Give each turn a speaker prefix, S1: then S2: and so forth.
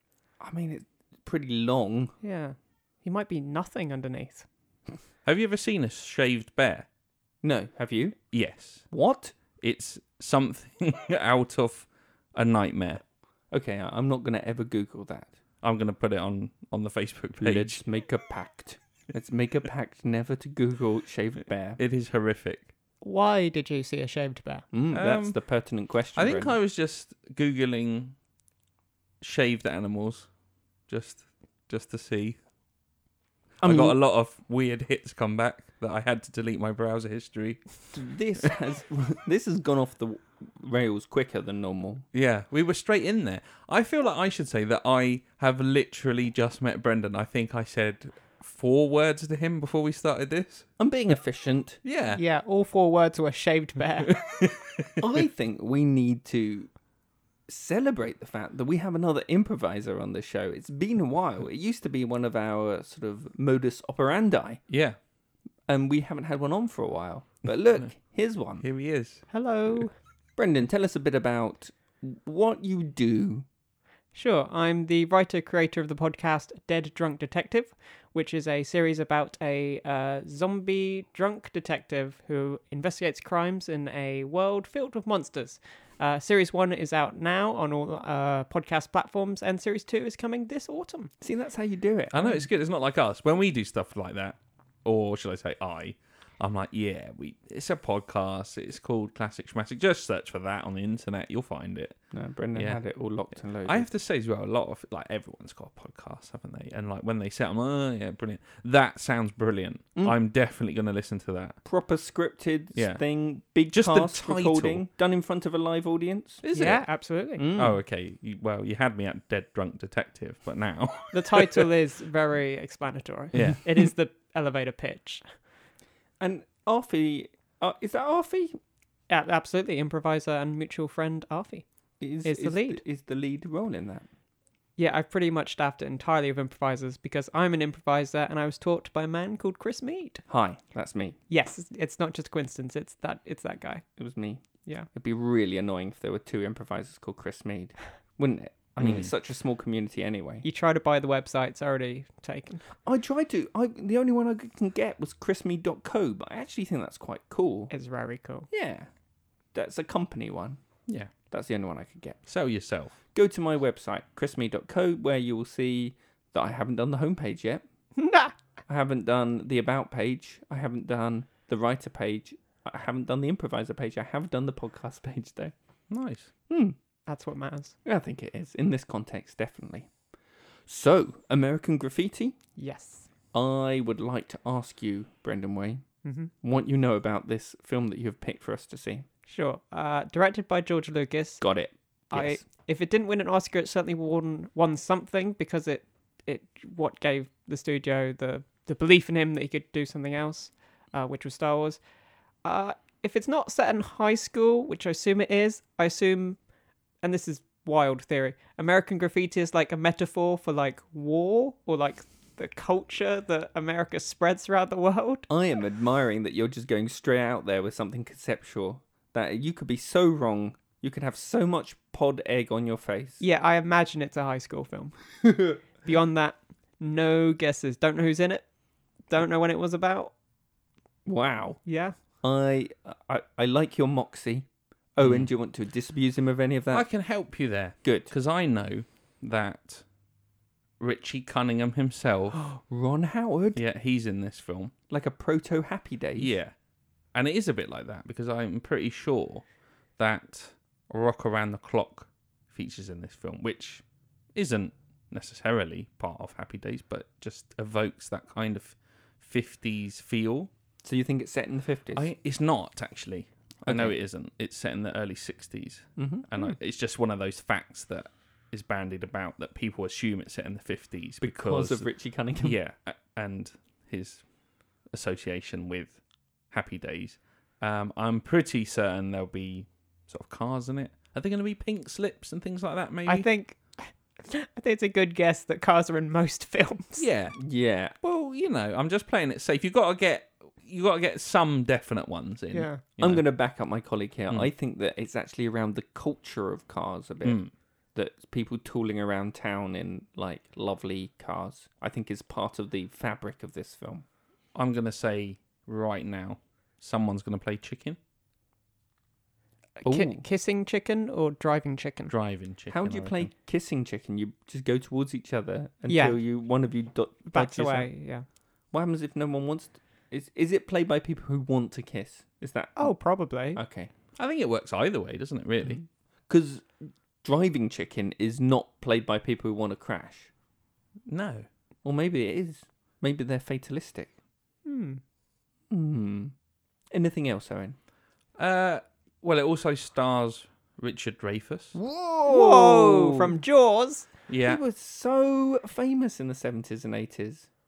S1: I mean, it's pretty long.
S2: Yeah. He might be nothing underneath.
S3: Have you ever seen a shaved bear?
S1: No, have you?
S3: Yes.
S1: What?
S3: It's something out of a nightmare.
S1: Okay, I- I'm not going to ever Google that.
S3: I'm going to put it on on the Facebook page.
S1: Let's make a pact. Let's make a pact never to Google shaved bear.
S3: It is horrific.
S2: Why did you see a shaved bear?
S1: Mm, that's
S3: Um,
S1: the pertinent question.
S3: I think
S1: Brendan.
S3: I was just googling shaved animals just just to see. I
S1: Um,
S3: got a lot of weird hits come back that I had to delete my browser history.
S1: this has this has gone off the rails quicker than normal.
S3: Yeah, we were straight in there. I feel like I should say that I have literally just met Brendan. I think I said four words to him before we started this.
S1: I'm being efficient.
S3: Yeah.
S2: Yeah, all four words were shaved bear.
S1: I think we need to celebrate the fact that we have another improviser on the show. It's been a while. It used to be one of our sort of modus operandi,
S3: Yeah.
S1: and we haven't had one on for a while. But look, here's one.
S3: Here he is.
S2: Hello.
S1: Brendan, tell us a bit about what you do.
S2: Sure, I'm the writer creator of the podcast Dead Drunk Detective, which is a series about a uh, zombie drunk detective who investigates crimes in a world filled with monsters. Uh, series one is out now on all uh, podcast platforms, and series two is coming this autumn.
S1: See, that's how you do it.
S3: I know it's good. It's not like us when we do stuff like that, or should I say, I? I'm like, yeah, we. It's a podcast. It's called Classic Schmatic. Just search for that on the internet. You'll find it.
S1: No, Brendan
S3: Yeah.
S1: had it all locked and loaded.
S3: I have to say as well, a lot of like everyone's got a podcast, haven't they? And like when they say, it, I'm oh yeah, brilliant. That sounds brilliant.
S1: Mm.
S3: I'm definitely going to listen to that.
S1: proper scripted
S3: Yeah.
S1: thing, big
S3: Just the
S1: cast
S3: title.
S1: recording done in front of a live audience.
S3: Is
S2: yeah,
S3: it?
S2: absolutely.
S1: Mm.
S3: Oh, okay. You, well, you had me at Dead Drunk Detective, but now
S2: The title is very explanatory.
S3: Yeah.
S2: It is the elevator pitch.
S1: And Arfie, uh, is that Arfie?
S2: A- absolutely. Improviser and mutual friend Arfi. Is the lead.
S1: is the lead role in that?
S2: Yeah, I've pretty much staffed it entirely of improvisers because I'm an improviser and I was taught by a man called Chris Mead.
S1: Hi, that's me.
S2: Yes, it's- it's not just coincidence. It's that it's that guy.
S1: It was me.
S2: Yeah.
S1: It'd be really annoying if there were two improvisers called Chris Mead, wouldn't it? I mean, it's
S2: Hmm.
S1: such a small community anyway.
S2: You try to buy the website; it's already taken.
S1: I tried to. I the only one I could- can get was chrismead.co, but I actually think that's quite cool.
S2: It's very cool.
S1: Yeah, that's a company one.
S3: yeah,
S1: That's the only one I could get.
S3: sell yourself.
S1: Go to my website chrismead.co where you will see that I haven't done the homepage yet.
S2: Nah.
S1: I haven't done the about page. I haven't done the writer page. I haven't done the improviser page. I have done the podcast page though.
S3: Nice.
S1: Hmm.
S2: That's what matters.
S1: I think it is in this context, definitely. So, American graffiti.
S2: Yes.
S1: I would like to ask you, Brendan Way,
S2: hmm
S1: what you know about this film that you have picked for us to see.
S2: Sure. Uh, directed by George Lucas.
S1: Got it.
S2: I
S1: Yes.
S2: if it didn't win an Oscar, it certainly won won something because it it what gave the studio the the belief in him that he could do something else, uh, which was Star Wars. Uh, if it's not set in high school, which I assume it is, I assume, and this is wild theory, American graffiti is like a metaphor for like war or like the culture that America spreads throughout the world.
S1: I am admiring that you're just going straight out there with something conceptual. That you could be so wrong. You could have so much pod egg on your face.
S2: Yeah, I imagine it's a high school film. Beyond that, no guesses. Don't know who's in it. Don't know when it was about.
S1: Wow.
S2: Yeah.
S1: I I, I like your moxie. Owen, do you want to disabuse him of any of that?
S3: Hmm. I can help you there
S1: Good.
S3: because I know that Richie Cunningham himself.
S1: Ron Howard,
S3: yeah, he's in this film.
S1: like a proto Happy Days.
S3: Yeah. And it is a bit like that because I'm pretty sure that Rock Around the Clock features in this film, which isn't necessarily part of Happy Days, but just evokes that kind of 50s feel.
S1: So you think it's set in the fifties?
S3: I, it's not, actually. I know
S1: Okay.
S3: it isn't. It's set in the early 60s.
S1: Mm-hmm.
S3: And I, it's just one of those facts that is bandied about that people assume it's set in the 50s
S1: because of Richie Cunningham.
S3: yeah, a- and his association with Happy Days. Um, I'm pretty certain there'll be sort of cars in it. Are there going to be pink slips and things like that? Maybe.
S2: I think I think it's a good guess that cars are in most films.
S3: Yeah.
S1: Yeah.
S3: Well, you know, I'm just playing it safe. You got to get you got to get some definite ones in.
S2: Yeah.
S3: you
S1: I'm
S3: know.
S1: going to back up my colleague here.
S3: Mm.
S1: I think that it's actually around the culture of cars a bit.
S3: Mm.
S1: That people tooling around town in like lovely cars, I think, is part of the fabric of this film.
S3: I'm going to say right now, someone's going to play chicken
S2: Ki-
S1: Ooh.
S2: kissing chicken or driving chicken?
S3: driving chicken.
S1: How do you
S3: I
S1: play
S3: reckon.
S1: kissing chicken? You just go towards each other until
S2: Yeah.
S1: you one of you do-
S2: Backs
S1: dodges out?
S2: away. Yeah.
S1: What happens if no one wants? To, is is it played by people who want to kiss? Is that
S2: Oh, probably.
S1: okay?
S3: I think it works either way, doesn't it? Really.
S1: Because driving chicken is not played by people who want to crash. Mm-hmm.
S3: No.
S1: Or maybe it is. Maybe they're fatalistic.
S2: Hmm.
S1: Hmm. Anything else, Owen?
S3: Uh, well, it also stars Richard Dreyfuss.
S2: Whoa! From Jaws.
S3: Yeah.
S1: He was so famous in the 70s and 80s.